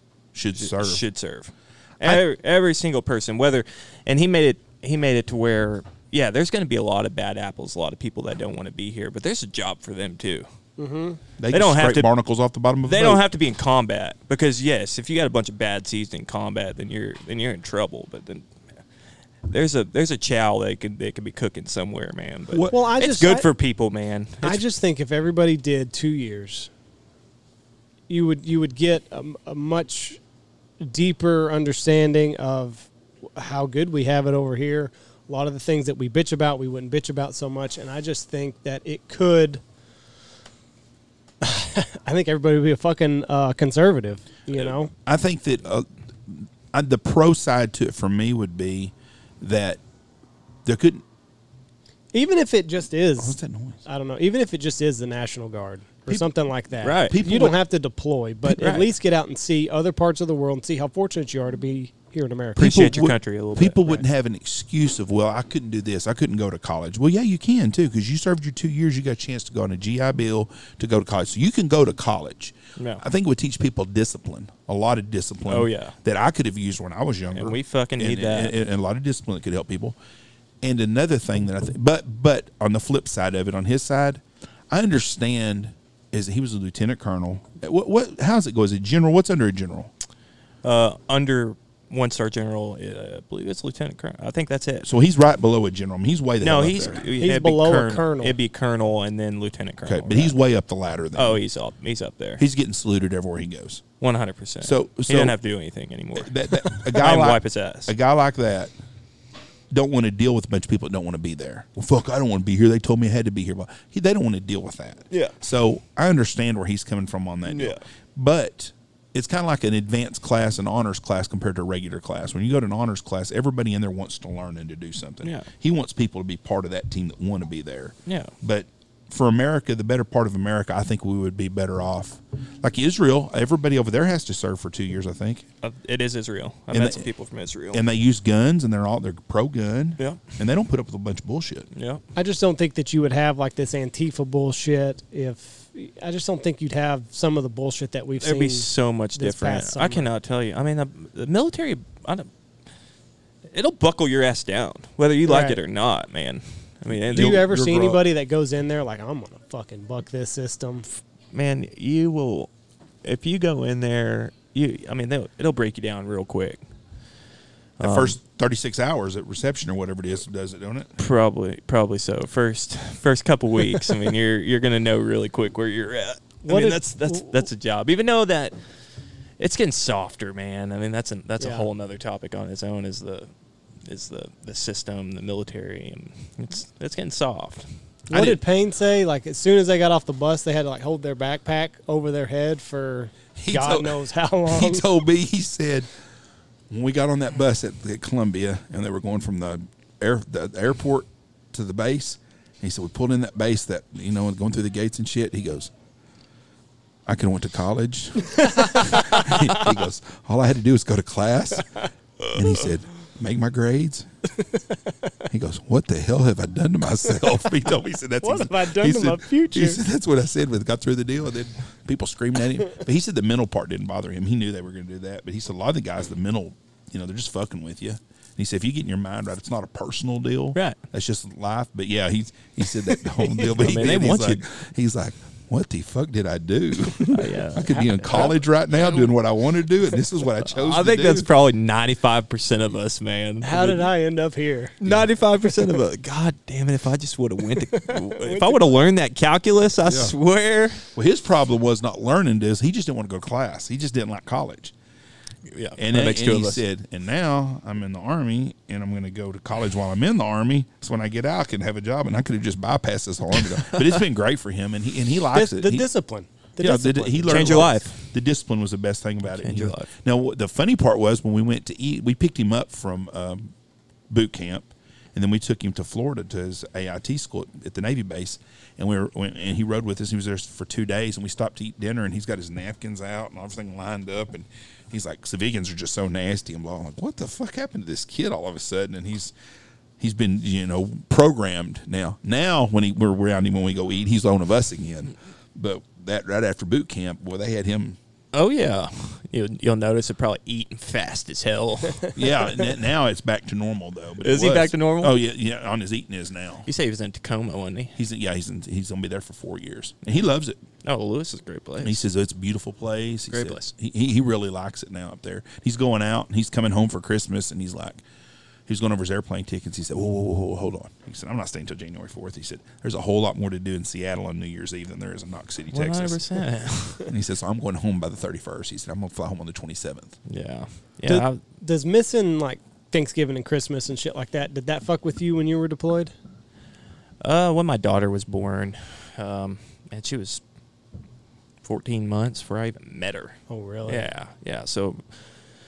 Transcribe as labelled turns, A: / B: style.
A: Should
B: j-
A: serve.
B: Should serve.
A: I-
B: Every, every single person, whether and he made it he made it to where yeah, there's going to be a lot of bad apples, a lot of people that don't want to be here, but there's a job for them too.
A: They,
B: They
A: don't
B: don't have
A: scrape
B: to-
A: barnacles off the bottom of.
B: They
A: a
B: don't
A: boat.
B: have to be in combat because yes, if you got a bunch of bad seeds in combat, then you're then you're in trouble. But then there's a there's a chow that could that could be cooking somewhere, man. But
A: What-
C: Well, I
B: it's
C: just-
B: good
C: I-
B: for people, man.
C: I just think if everybody did two years, you would you would get a, a much deeper understanding of how good we have it over here. A lot of the things that we bitch about, we wouldn't bitch about so much. And I just think that it could. I think everybody would be a fucking uh, conservative, you know.
A: I think that uh, I, the pro side to it for me would be that there couldn't.
C: Even if it just
A: Oh, What's
C: is,
A: that noise?
C: I don't know. Even if it just is the National Guard, or something like that.
B: Right.
C: People
A: People
C: you don't
A: would-
C: have to deploy, but at
B: Right.
C: least get out and see other parts of the world and see how fortunate you are to be here in America.
B: Pre- Appreciate your country a little bit,
A: People
B: right.
A: wouldn't have an excuse of, well, I couldn't do this. I couldn't go to college. Well, yeah, you can too, because you served your two years. You got a chance to go on a GI Bill to go to college. So you can go to college.
B: Yeah.
A: I think it would teach people discipline, a lot of discipline.
B: Oh, yeah.
A: That I could have used when I was younger.
B: And we fucking
A: And-
B: need that.
A: And, and a lot of discipline that could help people. And another thing that I think, but but on the flip side of it, on his side, I understand is he was a lieutenant colonel. What what? How's it go? Is it general? What's under a general?
B: Uh, under one star general, uh, I believe it's lieutenant colonel. I think that's it.
A: So he's right below a general. I mean, he's way the
B: no,
A: hell up
B: he's
A: there.
B: it'd be
C: below a colonel.
B: It'd be colonel and then lieutenant colonel.
A: Okay, but he's
B: right?
A: way up the ladder. Then.
B: oh, he's up. He's up there.
A: he's getting saluted everywhere he goes.
B: one hundred percent.
A: So-
B: he
A: so-
B: doesn't have to do anything anymore.
A: That, that, a
B: I
A: guy
B: am
A: like
B: wipe his ass.
A: a guy like that don't want to deal with a bunch of people that don't want to be there. Well, fuck, I don't want to be here. They told me I had to be here. Well, he, they don't want to deal with that.
B: Yeah.
A: So I understand where he's coming from on that. Deal.
B: Yeah.
A: But it's kind of like an advanced class, an honors class compared to a regular class. When you go to an honors class, everybody in there wants to learn and to do something.
B: Yeah.
A: He wants people to be part of that team that want to be there.
B: Yeah.
A: But for America, the better part of America, I think we would be better off. Like Israel, everybody over there has to serve for two years, I think
B: Uh, it is Israel. I
A: And
B: met
A: the-
B: some people from Israel.
A: and they use guns and they're all they're pro gun.
B: Yeah.
A: And they don't put up with a bunch of bullshit.
B: yeah,
C: I just don't think that you would have like this Antifa bullshit if I just don't think you'd have some of the bullshit that we've
B: it'd
C: seen.
B: be so much
C: this
B: different.
C: past
B: I
C: summer.
B: cannot tell you. I mean, the, the military, I don't, it'll buckle your ass down whether you like
C: Right.
B: it or not, man. I mean, and
C: Do you
B: you'll-
C: ever
A: you'll
C: see
A: grow up.
C: anybody that goes in there like I'm gonna fucking buck this system?
B: man, you will. If you go in there, you, I mean, they'll, it'll break you down real quick.
A: The first thirty six hours at reception or whatever it is does it, don't it?
B: Probably, probably so. First, first couple weeks. I mean, you're you're gonna know really quick where you're at. I
C: What
B: mean,
C: if-
B: that's that's that's a job. Even though that it's getting softer, man. I mean, that's an, that's a
C: Yeah.
B: whole nother topic on its own. Is the is the the system, the military, and it's it's getting soft.
C: What did
A: did-
C: Payne say? Like as soon as they got off the bus, they had to like hold their backpack over their head for
A: He
C: God
A: told-
C: knows how long.
A: He told me he said when we got on that bus at, at Columbia and they were going from the air the airport to the base, he said we pulled in that base that you know going through the gates and shit. He goes, I could have went to college. he, he goes, all I had to do was go to class, and he said, make my grades. He goes, what the hell have I done to myself? He told me, he said, that's
C: What
A: ex-
C: have I done
A: he
C: to my future?
A: He said, that's what I said. With got through the deal, and then people screamed at him. But he said the mental part didn't bother him. He knew they were going to do that. But he said a lot of the guys, the mental, you know, they're just fucking with you. And he said if you get in your mind right, it's not a personal deal.
B: Right.
A: That's just life. But yeah, he he said that whole deal. But
B: I
A: he
B: mean, they
A: did. He's
B: want you- Oh,
A: like, He's like. What the fuck did I do?
B: yeah.
A: I could be in college right now doing what I want to do, and this is what I chose.
B: I
A: to
B: think
A: do."
B: that's probably ninety five percent of us, man.
C: How did I end up here?
B: Ninety-five percent of it. God damn it! If I just would have went to, if I would have learned that calculus, I swear.
A: Well, his problem was not learning this. He just didn't want to go to class. He just didn't like college.
B: Yeah,
A: And, then and he said, and now I'm in the army and I'm going to go to college while I'm in the army. So when I get out, I can have a job and I could have just bypassed this whole army. but it's been great for him and he, and he likes
C: Dis-
A: it.
C: the
A: He-
C: discipline. The
A: yeah, the-
C: discipline.
A: he learned
B: Change
A: a
B: your
A: lot.
B: life.
A: The discipline was the best thing about it.
B: Change
A: He-
B: your life.
A: Now, wh- the funny part was when we went to eat, we picked him up from um, boot camp, and then we took him to Florida to his AIT school at the Navy base, and we were we- and he rode with us. He was there for two days, and we stopped to eat dinner, and he's got his napkins out and everything lined up, and he's like, "Civilians are just so nasty," and blah. I'm like, what the fuck happened to this kid all of a sudden? And he's he's been you know programmed now. Now when he, we're around him when we go eat, he's on of us again. But that right after boot camp, well, they had him.
B: Oh yeah, you'll, you'll notice it probably eating fast as hell.
A: Yeah, and that- now it's back to normal though. But it
B: Is he
A: was-
B: back to normal?
A: Oh yeah, yeah. On his eating is now.
B: you say he was in Tacoma, wasn't he?
A: He's yeah. He's in, he's gonna be there for four years, and he loves it.
B: Oh, Lewis is a great place.
A: He says it's a beautiful place. He
B: Great
A: said-
B: place.
A: He, he he really likes it now up there. He's going out and he's coming home for Christmas, and he's like, he was going over his airplane tickets. He said, whoa, whoa, whoa, whoa, hold on. He said, I'm not staying till January 4th. He said, there's a whole lot more to do in Seattle on New Year's Eve than there is in Knox City,
B: One hundred
A: Texas.
B: percent.
A: And he says, I'm going home by the 31st. He said, I'm going to fly home on the 27th.
B: Yeah, yeah.
C: Did-
B: I-
C: does missing like Thanksgiving and Christmas and shit like that did that fuck with you when you were deployed?
B: Uh, when my daughter was born, um, and she was 14 months before I even met her.
C: Oh really?
B: Yeah, yeah. So,